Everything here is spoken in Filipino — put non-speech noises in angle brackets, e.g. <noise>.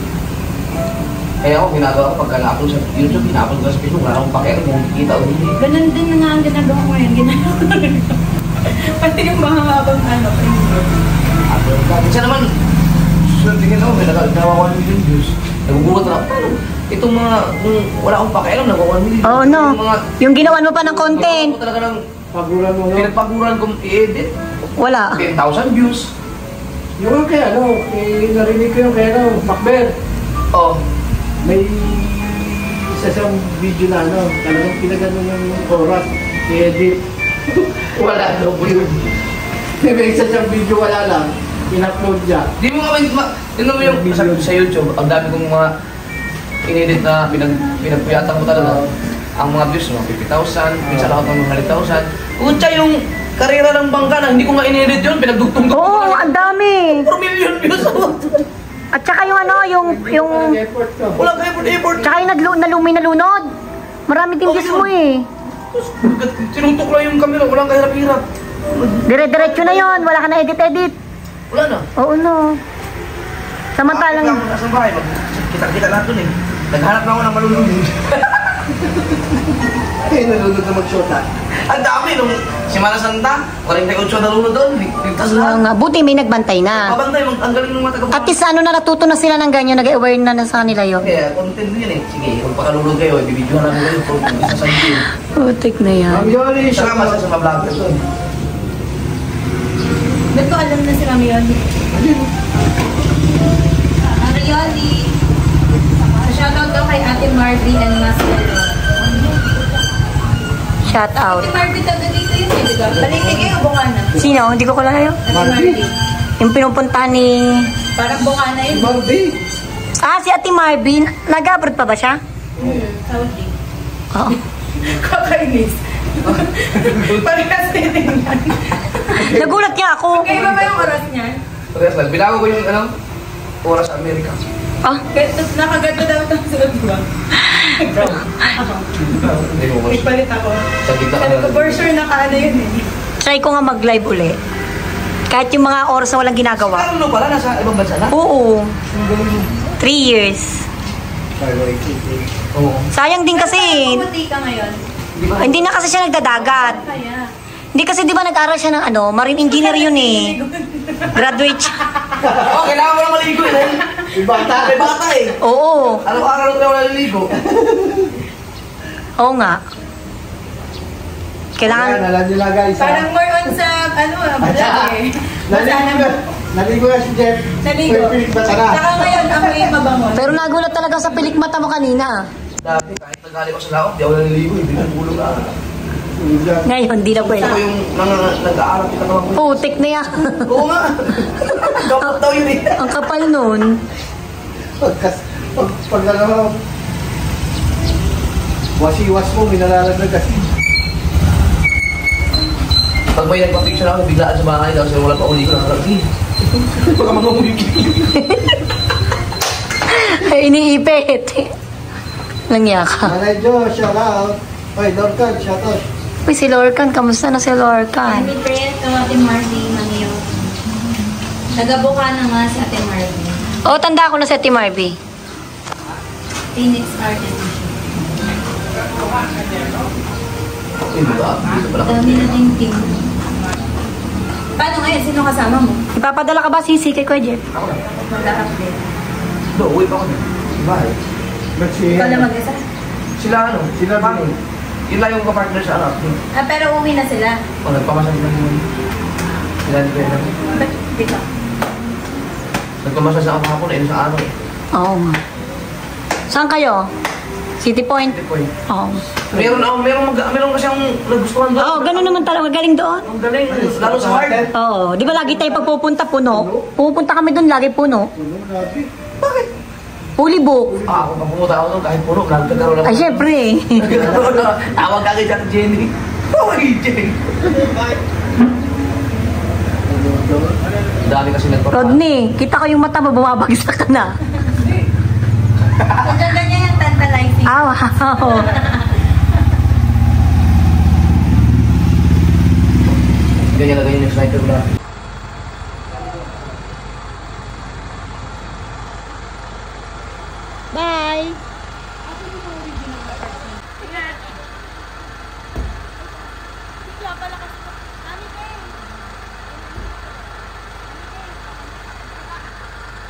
Kaya ako, ginagawa ko pagka na-upload sa YouTube, ina-upload ko sa Facebook, wala akong pakialam kung kikita o hindi. Ganun din na nga ang ginagawa ko ngayon. Ginagawa ko rin. <laughs> Pati yung mga mabang ano, Facebook. Upload ka. Minsan naman, sure, tingin ako, may nag- nagawa 1 million views. Nagugulat na ako, paano? Itong mga, kung wala akong pakialam, nagawa 1 million. Oo, no. Yung mga, Yung ginawan mo pa ng content. Ginawa ko talaga ng Pagulan mo, no? pinagpaguran kong i-edit. Wala. 10,000 views. Yung kay ano, eh, narinig ko yung kay ano, Macbeth. Oh, May isa siyang video na ano, talagang pinagano yung oras, i-edit. <laughs> wala daw po yun. May isa siyang video, wala lang. In-upload niya. Di mo nga, ma, tingnan mo yung sa, sa YouTube, ang dami kong mga inedit na pinag, pinagpuyatan ko talaga. Ang mga views, mga 50,000, minsan ako ng 100,000. Kutsa yung karera ng bangka na hindi ko nga inedit yun, pinagdugtong ko. Oo, ang dami. 4 million views. At saka yung ano, yung, yung, Walang effort ko. Wala ka effort, effort. tsaka yung naglu, nalumi nalunod. Marami din views mo eh. Sinutok lang yung camera, walang kahirap-hirap. Dire-diretso na yon, wala ka na edit-edit. Wala na. Oo no. Samantalang, Ako lang, nasa bahay, kita-kita lahat dun eh. Naghanap na ako ng malulunod. <laughs> Eh, nalunod na mag-shota. Ang dami nung Semana Santa, 48 na lunod doon, ligtas Oo lahat. nga, buti may nagbantay na. Mabantay, mag- ang galing ng mga taga At least ano na natuto na sila ng ganyan, nag-aware na na sa kanila yun. Kaya content yan eh. Sige, kung pakalulog kayo, ibibidyo na namin kayo sa. <laughs> Putik na yan. Ma'am Yoli, Saka shout masa out. Ba't ko alam na si Ramioli? Ramioli! Shoutout daw kay Ate Marvin and Marcelo. Shout out. Ate Marvin taga dito yun eh, di ba? Balitig kayo, Bungana. Sino? Hindi ko kilala yun. Ate Marvin. Yung pinupunta ni... Parang Bungana yun. Marvin. Ah, si Ate Marvin. Nag-abroad pa ba siya? Hmm, Saudi. Oo. <laughs> Kakainis. <laughs> Parehas titingnan. Nagulat niya ako. Kaya ba ba yung oras niyan? Parehas lang. Binago ko yung ano, oras sa Amerika. Ah, nakaganto daw ito sa ba? Hindi ko mas. Ipalit ako. Sa gitna Sabi ko, for sure nakaano yun eh. try ko nga mag-live uli. Kahit yung mga oras na walang ginagawa. Parang no pala, nasa ibang bansa na. Oo. Three years. Oo. Sayang din kasi. Pumuti ka ngayon. Ba? Hindi na kasi siya nagdadagat. Hindi kasi di ba nag-aral siya ng ano, marine engineer yun eh. Graduate siya. <laughs> Oh, kailangan mo na maligo eh. Yung bata. May bata eh. Oo. Araw-araw na wala naliligo. Oo nga. Ayan, Kailangan, alam nyo guys. ha? Parang more on sa, ano ah, saka, vlog eh. naligo na, naligo na si Jeff. Naligo. Sana? Saka ngayon, amoy mabangon. pero nagulat talaga sa pilik mata mo kanina. Dati, kahit nagali ko sa laot, di ako naliligo, hindi ko bulong na. Ngayon, di na pwede. Ito yung mga nag-aaral kita naman. Putik na yan. Oo nga. <laughs> Dapat daw yun eh. Ang kapal nun. Pagkas, pag, pag ano, wasi-was mo, minalalaglag kasi. Pag may nagpa-picture ako, biglaan sa bahay daw, sila wala pa uli ko nakalagay. Baka mag-umuwi Ay, iniipit. Langya ka. Nanay Jo, shout out. Oy, Dorcan, shout out. Uy, si Lorcan. Kamusta na si Lorcan? Happy friend to Ate Marley ng iyo. Nagabuka na nga si Ate Marley. Oo, tanda ko na si Ate Marvy. Phoenix pala. Dami na yung team. Paano ngayon? Sino kasama mo? Ipapadala ka ba sisi kay Kuya Jeff? Mag-update. No, uwi pa ako. Bye. Ba't si Ikaw na mag-isa? Sila ano? Sila Mami. Yun lang yung kapartner sa anak. Ah, pero uwi na sila. O, nagpamasal lang yun. Sila ni lang. Ba't dito? Nagpamasal sa ako hapon, eh, sa ano eh. Oo nga. Saan kayo? City Point? Hindi po eh. Oo. Meron ako, meron, mag, meron kasi ang nagustuhan doon. Oo, ganun naman talaga. Galing doon. Ang galing, lalo sa hard. Oo. Di ba lagi tayo pagpupunta puno? Pupunta kami doon, lagi puno. Puno, grabe. Fully book. Ah, pumunta ako doon, kahit puno, nagkakaroon lang. Ay, syempre. <laughs> Tawag ka kay Jack Jenny. Uy, Jenny. Dami kasi nagpapakita. Rodney, kita ko yung mata mo, bumabagsak ka na. So, ganyan yung tantalizing. Ah, wow. Ganyan na ganyan yung sniper na.